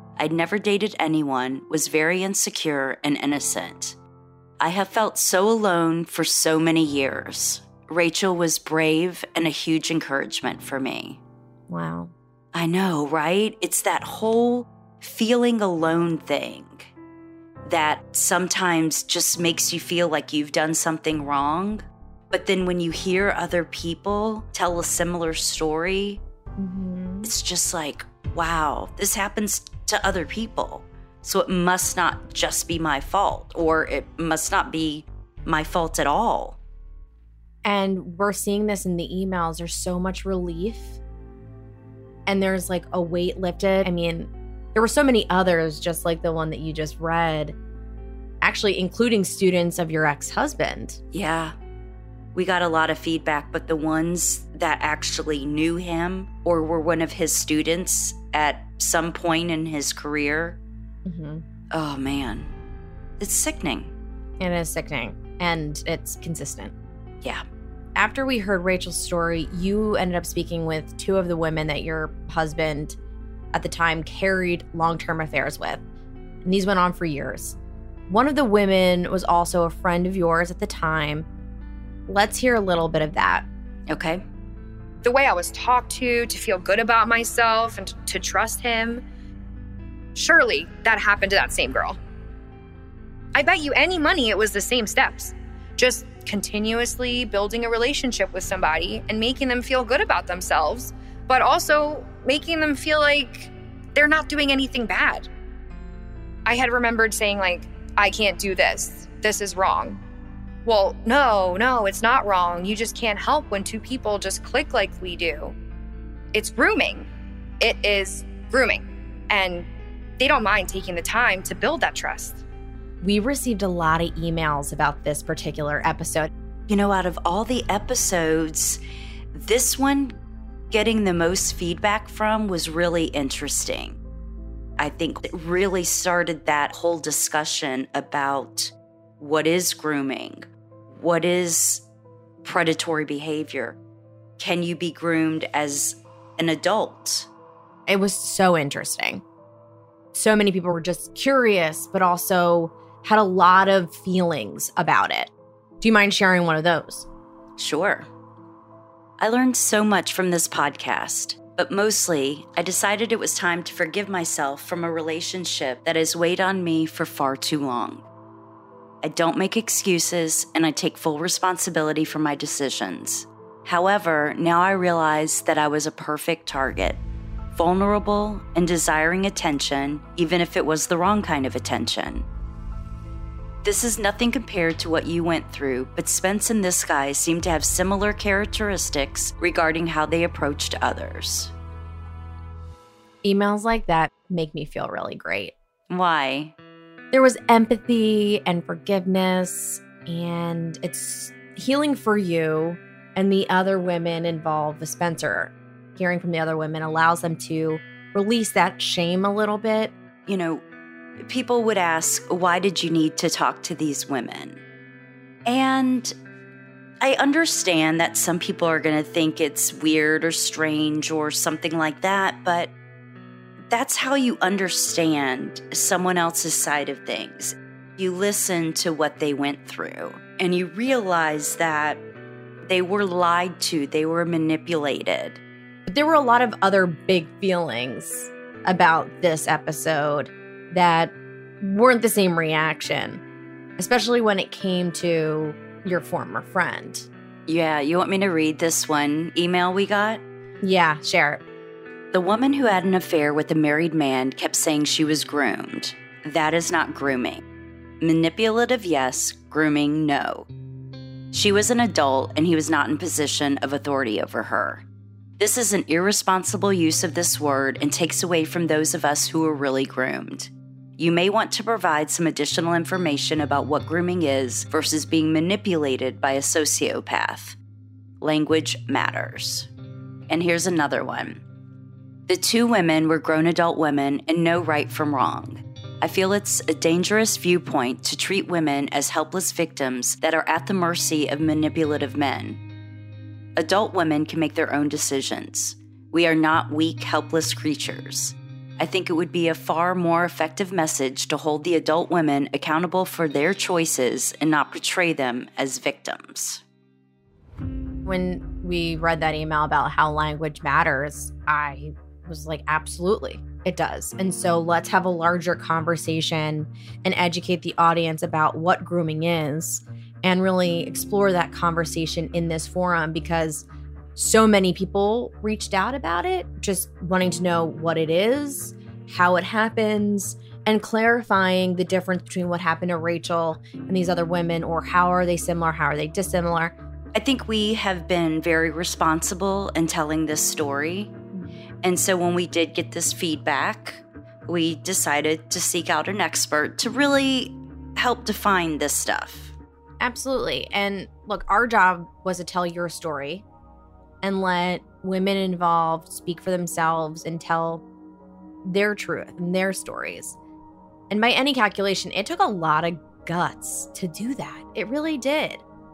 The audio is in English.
I'd never dated anyone, was very insecure and innocent. I have felt so alone for so many years. Rachel was brave and a huge encouragement for me. Wow. I know, right? It's that whole feeling alone thing that sometimes just makes you feel like you've done something wrong. But then when you hear other people tell a similar story, mm-hmm. it's just like, wow, this happens to other people. So it must not just be my fault, or it must not be my fault at all. And we're seeing this in the emails. There's so much relief. And there's like a weight lifted. I mean, there were so many others, just like the one that you just read, actually, including students of your ex husband. Yeah. we got a lot of feedback, but the ones that actually knew him or were one of his students at some point in his career, Mm-hmm. oh man, it's sickening. It is sickening and it's consistent. Yeah. After we heard Rachel's story, you ended up speaking with two of the women that your husband at the time carried long term affairs with. And these went on for years. One of the women was also a friend of yours at the time. Let's hear a little bit of that. Okay. The way I was talked to, to feel good about myself and to, trust him. Surely that happened to that same girl. I bet you any money it was the same steps. Just continuously building a relationship with somebody and making them feel good about themselves, but also making them feel like they're not doing anything bad. I had remembered saying, like, I can't do this. This is wrong. Well, no, no, it's not wrong. You just can't help when two people just click like we do. It's grooming. It is grooming. And they don't mind taking the time to build that trust. We received a lot of emails about this particular episode. You know, out of all the episodes, this one getting the most feedback from was really interesting. I think it really started that whole discussion about what is grooming, what is predatory behavior. Can you be groomed as an adult? It was so interesting. So many people were just curious, but also had a lot of feelings about it. Do you mind sharing one of those? Sure. I learned so much from this podcast, but mostly I decided it was time to forgive myself from a relationship that has weighed on me for far too long. I don't make excuses and I take full responsibility for my decisions. However, now I realize that I was a perfect target, vulnerable and desiring attention, even if it was the wrong kind of attention. This is nothing compared to what you went through, but Spence and this guy seem to have similar characteristics regarding how they approached others. Emails like that make me feel really great. Why? There was empathy and forgiveness, and it's healing for you and the other women involved with Spencer. Hearing from the other women allows them to release that shame a little bit. You know, people would ask, why did you need to talk to these women? And I understand that some people are going to think it's weird or strange or something like that, but that's how you understand someone else's side of things. You listen to what they went through and you realize that they were lied to, they were manipulated. But there were a lot of other big feelings about this episode that weren't the same reaction, especially when it came to your former friend. Yeah, you want me to read this one email we got? Yeah, share it. The woman who had an affair with a married man kept saying she was groomed. That is not grooming. Manipulative, yes. Grooming, no. She was an adult and he was not in position of authority over her. This is an irresponsible use of this word and takes away from those of us who are really groomed. You may want to provide some additional information about what grooming is versus being manipulated by a sociopath. Language matters. And here's another one. The two women were grown adult women and know right from wrong. I feel it's a dangerous viewpoint to treat women as helpless victims that are at the mercy of manipulative men. Adult women can make their own decisions. We are not weak, helpless creatures. I think it would be a far more effective message to hold the adult women accountable for their choices and not portray them as victims. When we read that email about how language matters, I was like, absolutely, it does. And so let's have a larger conversation and educate the audience about what grooming is and really explore that conversation in this forum because so many people reached out about it, just wanting to know what it is, how it happens, and clarifying the difference between what happened to Rachel and these other women, or how are they similar, how are they dissimilar. I think we have been very responsible in telling this story. And so when we did get this feedback, we decided to seek out an expert to really help define this stuff. Absolutely. And look, our job was to tell your story and let women involved speak for themselves and tell their truth and their stories. And by any calculation, it took a lot of guts to do that. It really did.